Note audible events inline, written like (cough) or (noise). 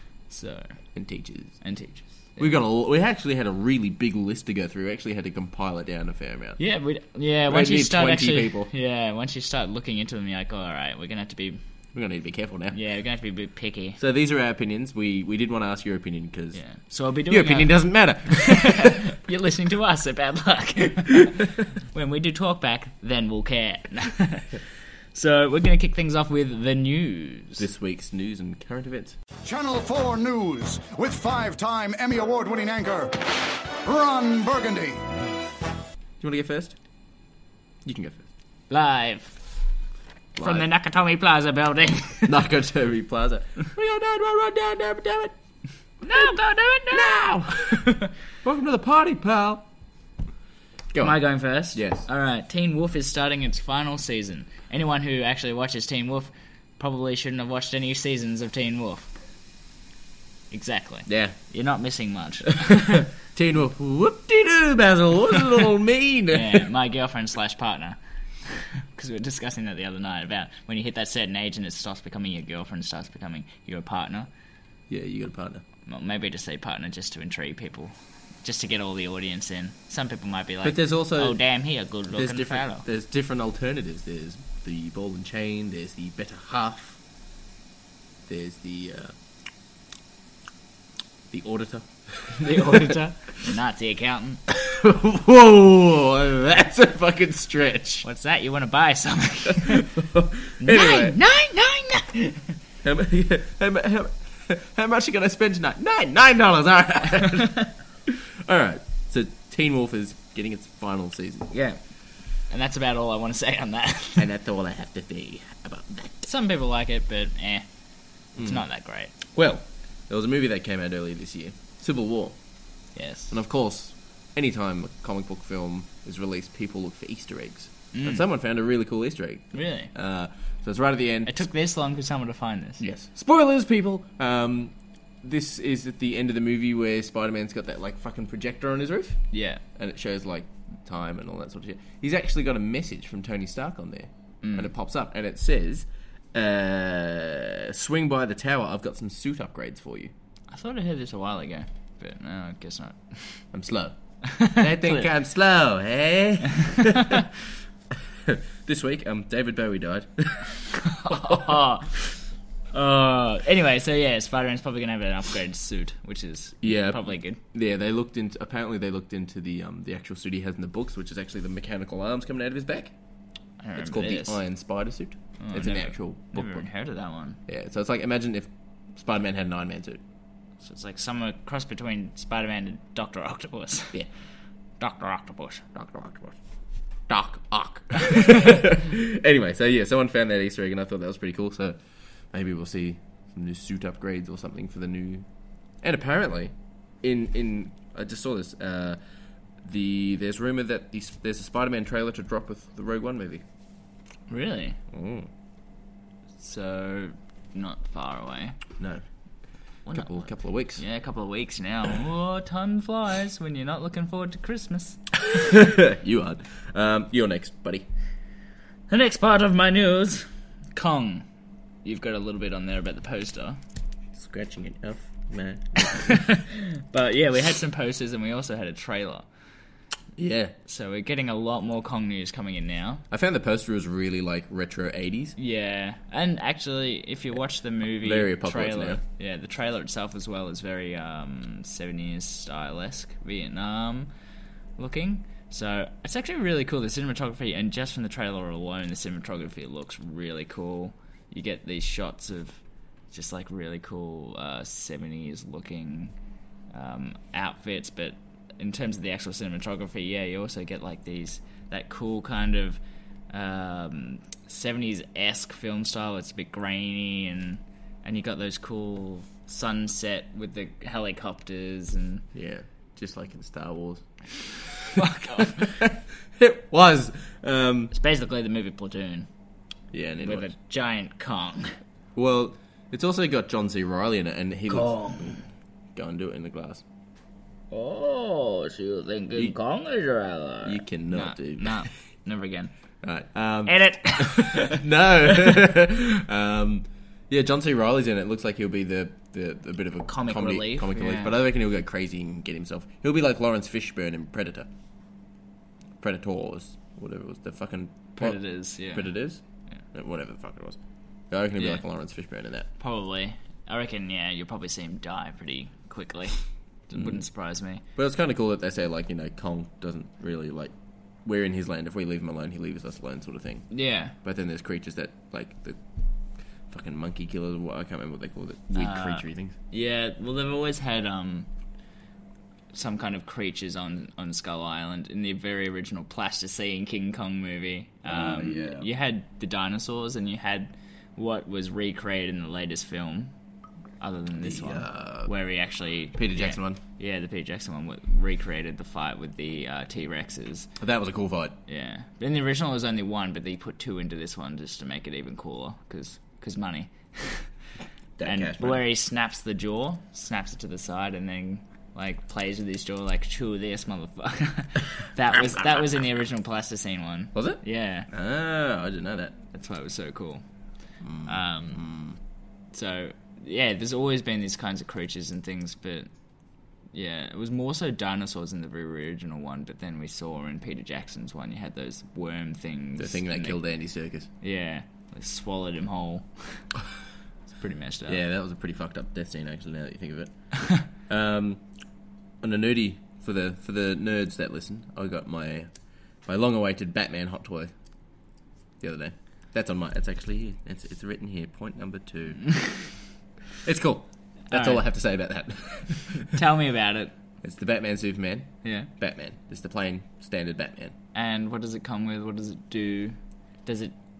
So and teachers. and teachers. We got a, l- we actually had a really big list to go through. We actually had to compile it down a fair amount. Yeah, we yeah. Once you need start 20 actually, people. yeah, once you start looking into them, you're like, all right, we're gonna have to be, We're gonna need to be careful now. yeah, we're gonna have to be a bit picky. So these are our opinions. We we did want to ask your opinion because Yeah. So I'll be doing your opinion a- doesn't matter. (laughs) You're listening to us, so bad luck. when we do talk back, then we'll care. (laughs) so we're going to kick things off with the news. this week's news and current events. Channel 4 News with five time Emmy Award winning anchor, Ron Do Burgundy. you want to go first? You can go first. Live from the Live. Nakatomi Plaza (laughs) building. (laughs) Nakatomi Plaza. we are down, run, run down, damn it, damn it. no, go do it now! (laughs) Welcome to the party, pal. Go Am on. I going first? Yes. All right. Teen Wolf is starting its final season. Anyone who actually watches Teen Wolf probably shouldn't have watched any seasons of Teen Wolf. Exactly. Yeah. You're not missing (laughs) much. Teen Wolf. Whoop de doo, Basil. What (laughs) does it all mean? yeah, my girlfriend slash partner. (laughs) Because we were discussing that the other night about when you hit that certain age and it starts becoming your girlfriend, starts becoming your partner. (laughs) Yeah, you got a partner. Well, maybe just say partner just to intrigue people, just to get all the audience in. Some people might be like, But there's also- oh damn, he a good There's looking different. (laughs) fellow. There's different alternatives. There's the ball and chain. There's the better half. There's the uh, the auditor. (laughs) The auditor, the (laughs) Nazi accountant. Whoa, that's a fucking stretch. (laughs) What's that? You want to buy something? (laughs) anyway, Nine, nine, nine, nine. how, mu- (laughs) how, mu- (laughs) how, how much are you gonna spend tonight? Nine, nine dollars. All right, (laughs) all right. So Teen Wolf is getting its final season, Yeah. And that's about all I want to say on that. (laughs) and that's all I have to say about that. Some people like it, but eh, it's Hmm. not that great. Well, there was a movie that came out earlier this year, Civil War. Yes. And of course, anytime a comic book film is released, people look for Easter eggs. And someone found a really cool Easter egg. Mm. Really. Uh, so it's right at the end. It took this long for someone to find this. yes. Spoilers, people! Um, this is at the end of the movie where Spider Man's got that like fucking projector on his roof, Yeah. and it shows like time and all that sort of shit. He's actually got a message from Tony Stark on there, Mm. and it pops up, and it says, uh, "Swing by the tower. I've got some suit upgrades for you." I thought I heard this a while ago, but no, I guess (laughs) not. I'm slow. they think I'm slow, eh? (laughs) this week, um, David Bowie died. (laughs) oh. Uh, anyway, so yeah, Spider Man's probably gonna have an upgraded suit, which is (laughs) Yeah. probably good. yeah, they looked into. Apparently, they looked into the um the actual suit he has in the books, which is actually the mechanical arms coming out of his back. I don't It's remember called this. the Iron Spider suit. it's in the never- actual book. Never even book. heard of that one. Yeah, so it's like imagine if Spider Man had an Iron Man suit. So it's like some cross between Spider Man and Doctor Octopus. (laughs) Yeah, Doctor Octopus. Doctor Octopus. Doc Ock. (laughs) anyway, so yeah, someone found that Easter egg, and I thought that was pretty cool. So maybe we'll see some new suit upgrades or something for the new. And apparently, in in I just saw this. Uh, the there's rumor that the, there's a Spider-Man trailer to drop with the Rogue One movie. Really? So not far away. No, Well, couple not- couple of weeks. yeah, a couple of weeks now. Oh, time flies when you're not looking forward to Christmas. (laughs) you are. Um, you're next, buddy. The next part of my news, Kong. You've got a little bit on there about the poster. Scratching it off, man. But yeah, we (laughs) had some posters and we also had a trailer. Yeah, So we're getting a lot more Kong news coming in now. I found the poster was really like retro '80s. Yeah, and actually, if you watch the movie Very apocalypse trailer, now. yeah, the trailer itself as well is very um, 70s style esque Vietnam looking. So it's actually really cool. The cinematography, and just from the trailer alone, the cinematography looks really cool. You get these shots of just like really cool uh, 70s looking um, outfits, but in terms of the actual cinematography, yeah, you also get like these that cool kind of um, 70s esque film style. It's a bit grainy, and and you got those cool sunset with the helicopters and Yeah, just like in Star Wars. (laughs) fuck off. it was. Um, It's basically the movie Platoon yeah, and it with was. a giant Kong. Well, it's also got John C. Riley in it, and he looks. Go and do it in the glass. (laughs) Oh, so you think You- Kong is your ally? You cannot do. No, never again. Right. Um, Edit. no. (laughs) um, yeah, John C. Riley's in it. Looks like he'll be the, the a bit of a Comic comedy, relief, Comic relief, yeah. but I reckon he'll go crazy and get himself. He'll be like Lawrence Fishburne in Predator. Predators, whatever it was, the fucking Predators. Yeah. Predators, Uh, whatever the fuck it was. I reckon he'll Yeah. be like Lawrence Fishburne in that. Probably. I reckon, yeah, you'll probably see him die pretty quickly. Wouldn't surprise me. But it's kind of cool that they say like you know Kong doesn't really like we're in his land. If we leave him alone, he leaves us alone, sort of thing. Yeah. But then there's creatures that like the fucking monkey killers. What I can't remember what they call it. Weird Uh, creaturey things. Yeah, well, they've always had um, some kind of creatures on, on Skull Island in the very original Plasticine King Kong movie. Um, Uh, yeah. You had the dinosaurs and you had what was recreated in the latest film, other than this one, uh, where he actually. Peter yeah. Jackson one. Yeah, the Peter Jackson one w- recreated the fight with the uh, T Rexes. But that was a cool fight. Yeah. In the original, it was only one, but they put two into this one just to make it even cooler, because money. That and cash, man. where he snaps the jaw, snaps it to the side, and then like plays with his jaw like chew this motherfucker. (laughs) that was that was in the original plasticine one. Was it? Yeah, Oh, I didn't know that. that's why it was so cool. Um, so yeah, there's always been these kinds of creatures and things, but. Yeah, it was more so dinosaurs in the very original one, but then we saw in Peter Jackson's one, you had those worm things. The thing that and they- killed Andy Circus. yeah, they swallowed him (laughs) whole. it's pretty messed up. Yeah, that was a pretty fucked up death scene actually. Now that you think of it. (laughs) um, on a nerdy for the for the nerds that listen, I got my my long awaited Batman hot toy the other day. That's on my. It's actually here. It's it's written here. Point (laughs) number two. it's cool. That's all Alright. I have to say about that. (laughs) Tell me about it. it's the Batman Superman. Yeah. Batman. It's the plain standard Batman. And what does it come with? What does it do? Does it